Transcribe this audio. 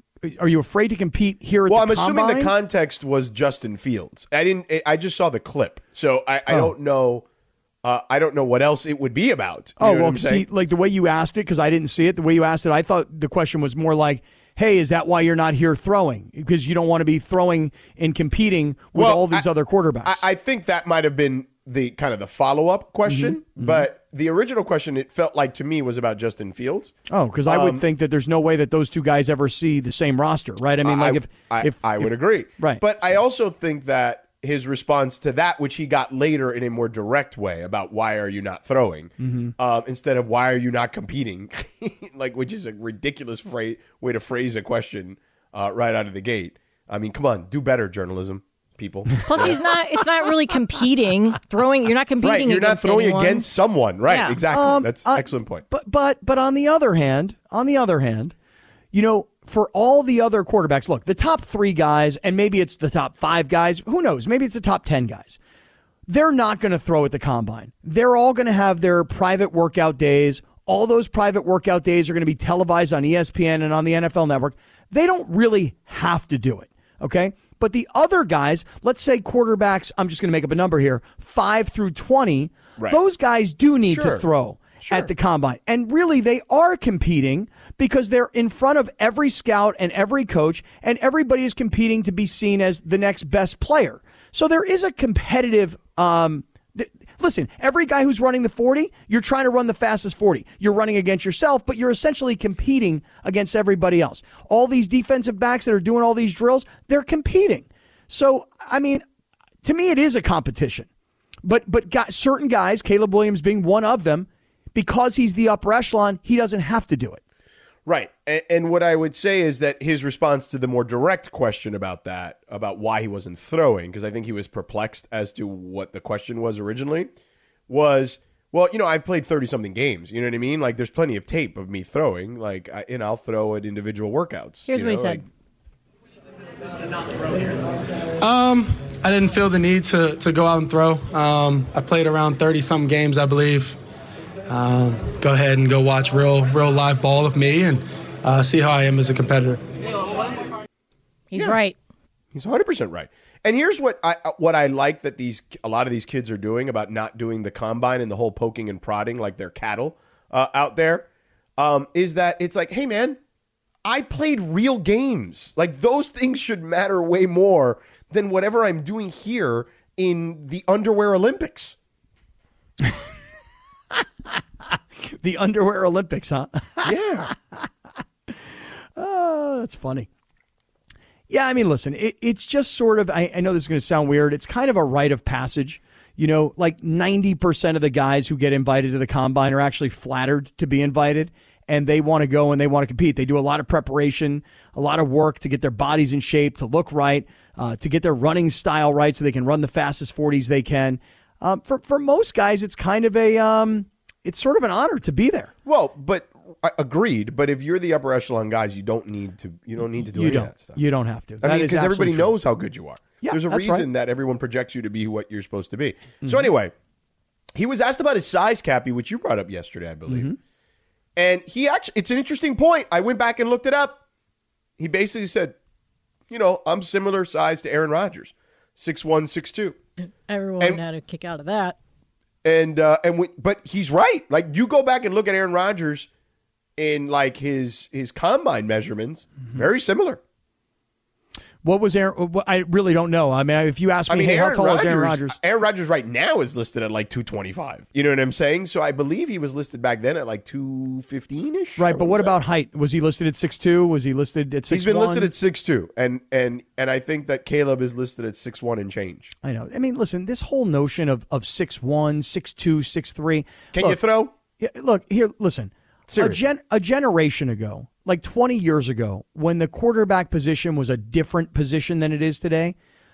are you afraid to compete here at Well, the I'm assuming the combine? context was Justin Fields. I didn't. I- I just saw the clip, so I, I Oh. don't know. Uh, I don't know what else it would be about. Oh You know what well, I'm see, saying? like the way you asked it, because I didn't see it. The way you asked it, I thought the question was more like, "Hey, is that why you're not here throwing? Because you don't want to be throwing and competing with Well, all these other quarterbacks." I, I think that might have been the kind of the follow up question, Mm-hmm. but the original question it felt like to me was about Justin Fields. Oh, because I would Um, think that there's no way that those two guys ever see the same roster, right? I mean, like if I, if I would if- agree, right? But I also think that his response to that, which he got later in a more direct way about why are you not throwing, Mhm. Mm-hmm. um, instead of why are you not competing, like which is a ridiculous phrase, way to phrase a question uh, right out of the gate. I mean, come on, do better, journalism people. Plus, he's not. It's not really competing. Throwing. You're not competing. right, you're not against throwing anyone. against someone, right? Yeah. Exactly. Um, That's excellent point. But but but on the other hand, on the other hand, you know, for all the other quarterbacks, look, the top three guys, and maybe it's the top five guys. Who knows? Maybe it's the top ten guys. They're not going to throw at the combine. They're all going to have their private workout days. All those private workout days are going to be televised on E ESPN and on the NFL network. They don't really have to do it. Okay. But the other guys, let's say quarterbacks, I'm just going to make up a number here, five through 20, Right. those guys do need Sure. to throw at the combine. And really, they are competing because they're in front of every scout and every coach, and everybody is competing to be seen as the next best player. So there is a competitive. Um, th- listen, every guy who's running the 40, you're trying to run the fastest 40. You're running against yourself, but you're essentially competing against everybody else. All these defensive backs that are doing all these drills, they're competing. So, I mean, to me, it is a competition. But but got certain guys, Caleb Williams being one of them, because he's the upper echelon, he doesn't have to do it. Right. And, and what I would say is that his response to the more direct question about that, about why he wasn't throwing, because I think he was perplexed as to what the question was originally, was, well, you know, I've played 30 something games. You know what I mean? Like, there's plenty of tape of me throwing. Like, I, and I'll throw at individual workouts. Here's you what he know, said. Um, I didn't feel the need to, to go out and throw. Um, I played around 30 some games, I believe. Um, go ahead and go watch real real live ball of me and uh, see how I am as a competitor. He's right. He's 100% right. And here's what I uh, what I like that these a lot of these kids are doing about not doing the combine and the whole poking and prodding like they're cattle uh, out there um, is that it's like, hey man, I played real games. Like those things should matter way more than whatever I'm doing here in the underwear Olympics. The underwear Olympics, huh? yeah. Oh, that's funny. Yeah, I mean, listen, it, it's just sort of, I, I know this is going to sound weird. It's kind of a rite of passage. You know, like 90% of the guys who get invited to the combine are actually flattered to be invited and they want to go and they want to compete. They do a lot of preparation, a lot of work to get their bodies in shape, to look right, uh, to get their running style right so they can run the fastest 40s they can. Um, for, for most guys, it's kind of a, um, it's sort of an honor to be there. Well, but I- agreed. But if you're the upper echelon guys, you don't need to you don't need to do You any don't. of that stuff. You don't have to. I That mean, is because everybody absolutely true. knows how good you are. Yeah, There's a that's reason right. Mm-hmm. that everyone projects you to be what you're supposed to be. So anyway, he was asked about his size, Cappy, which you brought up yesterday, I believe. Mm-hmm. And he actually, it's an interesting point. I went back and looked it up. He basically said, you know, I'm similar size to Aaron Rodgers, six one, six two Everyone And- had a kick out of that. and uh, and we, but he's right. Like you go back and look at Aaron Rodgers in like his his combine measurements, Mm-hmm. very similar. What was Aaron? What, I really don't know. I mean, if you ask me, I mean, hey, Aaron how tall Rodgers, is Aaron Rodgers? Aaron Rodgers right now is listed at like two twenty five. You know what I'm saying? So I believe he was listed back then at like two fifteen ish. Right, but what about height? Was he listed at six two? Was he listed at 6 He's been listed at six two, and and and I think that Caleb is listed at six one and change. I know. I mean, listen, this whole notion of of six one, six two, six three. Can you throw? Yeah, look here. Listen, a, Seriously. gen, a generation ago, like twenty years ago, when the quarterback position was a different position than it is today,